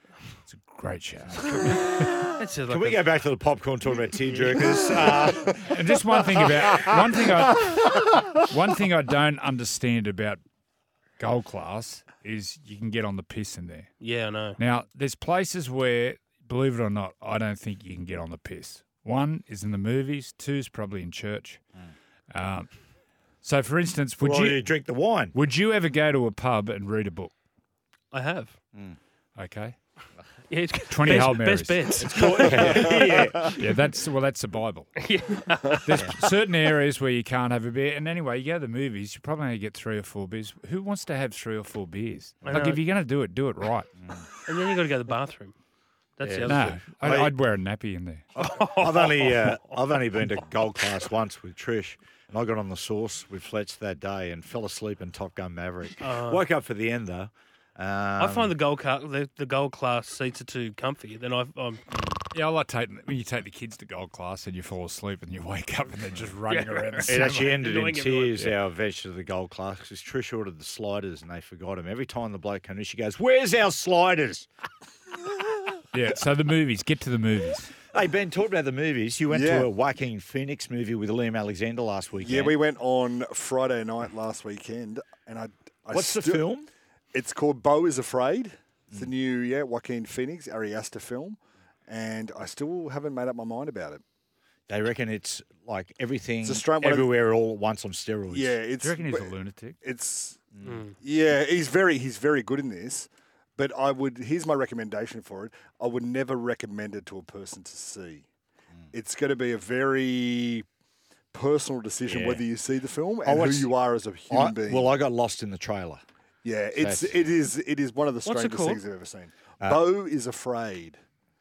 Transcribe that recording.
It's a great show. That sounds Can like we go back to the popcorn talking about tear jerkers? Uh, and just one thing about one thing I one thing I don't understand about Gold Class is you can get on the piss in there. Yeah, I know. Now, there's places where, believe it or not, I don't think you can get on the piss. One is in the movies. Two is probably in church. Um, so, for instance, would well, you, you drink the wine? would you ever go to a pub and read a book? I have. Okay. Yeah, it's 20 best, Hail best bets. yeah. yeah, that's well, that's the Bible. There's certain areas where you can't have a beer, and anyway, you go to the movies, you probably only get three or four beers. Who wants to have three or four beers? I Like, know. if you're going to do it, do it right. and then you got to go to the bathroom. That's the other No, thing. I'd, I- I'd wear a nappy in there. I've only uh, I've only been to Gold Class once with Trish, and I got on the sauce with Fletch that day and fell asleep in Top Gun Maverick. Uh. Woke up for the end though. Um, I find the gold car, the, the gold class seats are too comfy. Then I've, I'm Yeah, I like taking when you take the kids to gold class and you fall asleep and you wake up and they're just running around. It actually ended in Annoying everyone. tears, our adventure to the gold class, because Trish ordered the sliders and they forgot them. Every time the bloke came in, she goes, Where's our sliders? yeah. So the movies, get to the movies. Hey, Ben, talk about the movies. You went Yeah. to a Joaquin Phoenix movie with Liam Alexander last weekend. Yeah, we went on Friday night last weekend, and I. I What's the still- film? It's called Bo is Afraid. It's Hmm. the new yeah Joaquin Phoenix Ari Aster film, and I still haven't made up my mind about it. They reckon it's like everything, It's a straight one of- everywhere, all at once on steroids. Yeah, it's Do you reckon he's a but lunatic? it's yeah he's very he's very good in this, but I would here's my recommendation for it. I would never recommend it to a person to see. It's going to be a very personal decision Yeah. whether you see the film I and who watched- you are as a human I, being. well, I got lost in the trailer. Yeah, it's it is it is one of the it strangest called? things I've ever seen. Bo is afraid,